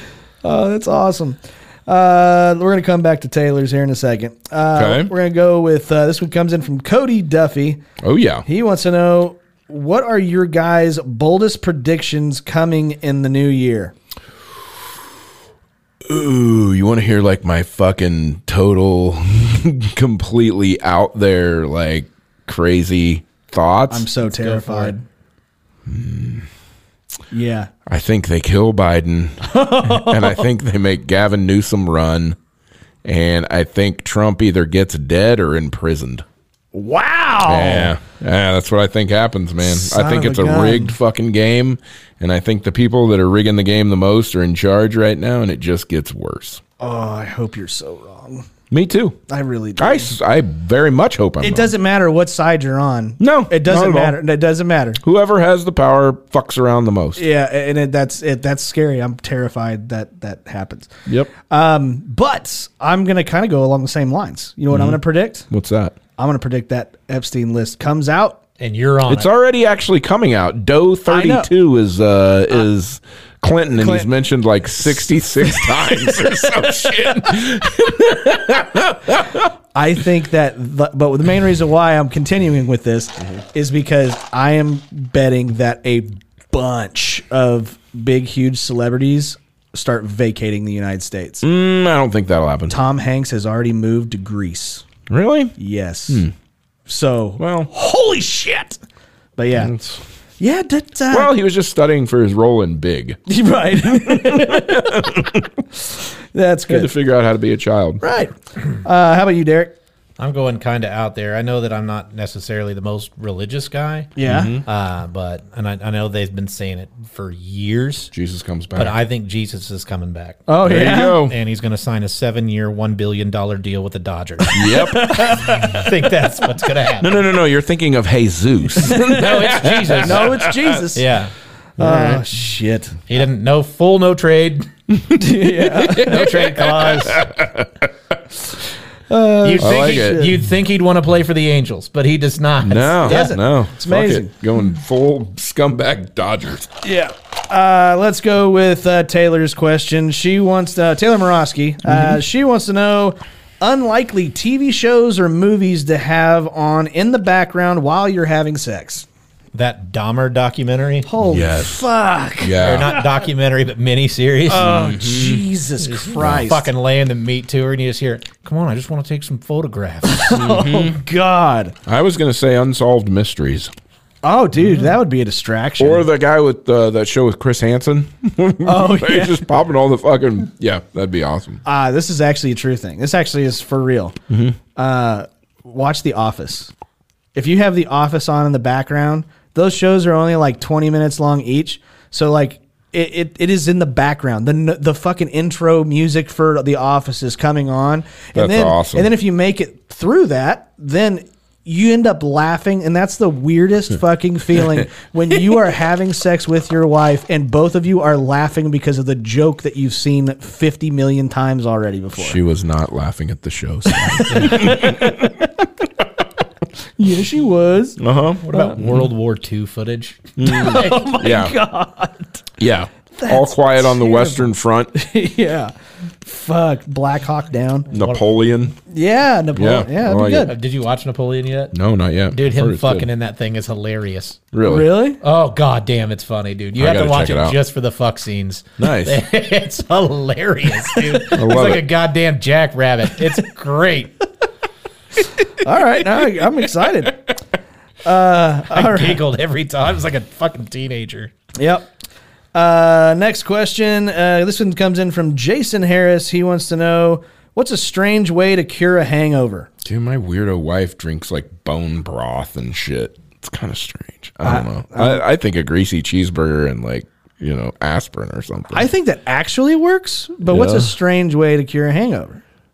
Oh, that's awesome. Uh, we're gonna come back to Taylor's here in a second. Uh, Okay. We're gonna go with uh, this one comes in from Cody Duffy. Oh yeah. He wants to know what are your guys' boldest predictions coming in the new year? Ooh, you want to hear like my fucking total, completely out there, like crazy thoughts? I'm so terrified. Hmm. Yeah, I think they kill Biden, and I think they make Gavin Newsom run, and I think Trump either gets dead or imprisoned. Wow. Yeah, yeah that's what I think happens, man. Son I think of it's a a, gun. rigged fucking game, and I think the people that are rigging the game the most are in charge right now, and it just gets worse. Oh, I hope you're so wrong. Me too. I really do. I, s- I very much hope I'm. it wrong. doesn't matter what side you're on. No, it not at doesn't all. matter. It doesn't matter. Whoever has the power fucks around the most. Yeah, and it, that's it. That's scary. I'm terrified that that happens. Yep. Uh, But I'm going to kind of go along the same lines. You know what Mm-hmm. I'm going to predict? What's that? I'm going to predict that Epstein list comes out. and you're on It's it. already actually coming out. Doe I know. 32 is uh, is Clinton, and he's Clint- mentioned like 66 times or some shit. I think that, the, but the main reason why I'm continuing with this is because I am betting that a bunch of big, huge celebrities start vacating the United States. Mm, I don't think that'll happen. Tom Hanks has already moved to Greece. Really? Yes. So, Well- holy shit. But yeah, yeah, that, uh, Mm. Well, he was just studying for his role in Big. He right. That's had to good. figure out how to be a child. Right. Uh, how about you, Derek? I'm going kind of out there. I know that I'm not necessarily the most religious guy. Yeah. Uh, but and I, I know they've been saying it for years. Jesus comes back. But I think Jesus is coming back. Oh, there yeah. you go. And he's going to sign a seven-year, one billion dollar deal with the Dodgers. Yep. I think that's what's going to happen. No, no, no, no. You're thinking of Jesus. no, it's Jesus. No, it's Jesus. Yeah. Oh shit. He didn't know full no trade. yeah. No trade clause. you'd, think like he, it. you'd think he'd want to play for the Angels, but he does not. No, doesn't. no, It's Fuck it. amazing. Going full scumbag Dodgers. Yeah. Uh, let's go with uh, Taylor's question. She wants uh, Taylor Morosky. Uh, she wants to know unlikely TV shows or movies to have on in the background while you're having sex. That Dahmer documentary. Holy Yes. fuck! Yeah, Or not documentary, but miniseries. Mm. Oh Jesus Christ! Fucking laying the meat to her, and you just hear, "Come on, I just want to take some photographs." oh God! I was gonna say unsolved mysteries Oh dude, that would be a distraction. or the guy with uh, that show with Chris Hansen. oh He's yeah. just popping all the fucking yeah. That'd be awesome. Ah, this is actually a true thing. This actually is for real. Uh, Mm-hmm. watch The Office. If you have The Office on in the background, those shows are only like 20 minutes long each. So, like, it, it, it is in the background. The, n- the fucking intro music for The Office is coming on. And That's then, awesome. And then if you make it through that, then you end up laughing and that's the Hmm. weirdest fucking feeling when you are having sex with your wife and both of you are laughing because of the joke that you've seen 50 million times already before She was not laughing at the show. So. yeah she was uh huh. what about World War II footage? yeah. Yeah. all quiet on the terrible. Western Front. yeah fuck black hawk down Napoleon. yeah napoleon Yeah, yeah, Oh, I that'd be like it. good Uh, Did you watch Napoleon yet? No, not yet. Dude, Heard him it's fucking good. in that thing is hilarious. Really? really Oh god damn, it's funny, dude. You I have to gotta watch check it, it out. just for the fuck scenes. Nice. it's hilarious, dude. it's love like it. a goddamn jackrabbit. It's great. all right now I- i'm excited I giggled every time. I was like a fucking teenager. Yep. Uh, next question. Uh, this one comes in from Jason Harris. He wants to know what's a strange way to cure a hangover. Dude, my weirdo wife drinks like bone broth and shit. It's kind of strange. I don't know. I, I think a greasy cheeseburger and like, you know, aspirin or something. I think that actually works, but what's Yeah. a strange way to cure a hangover?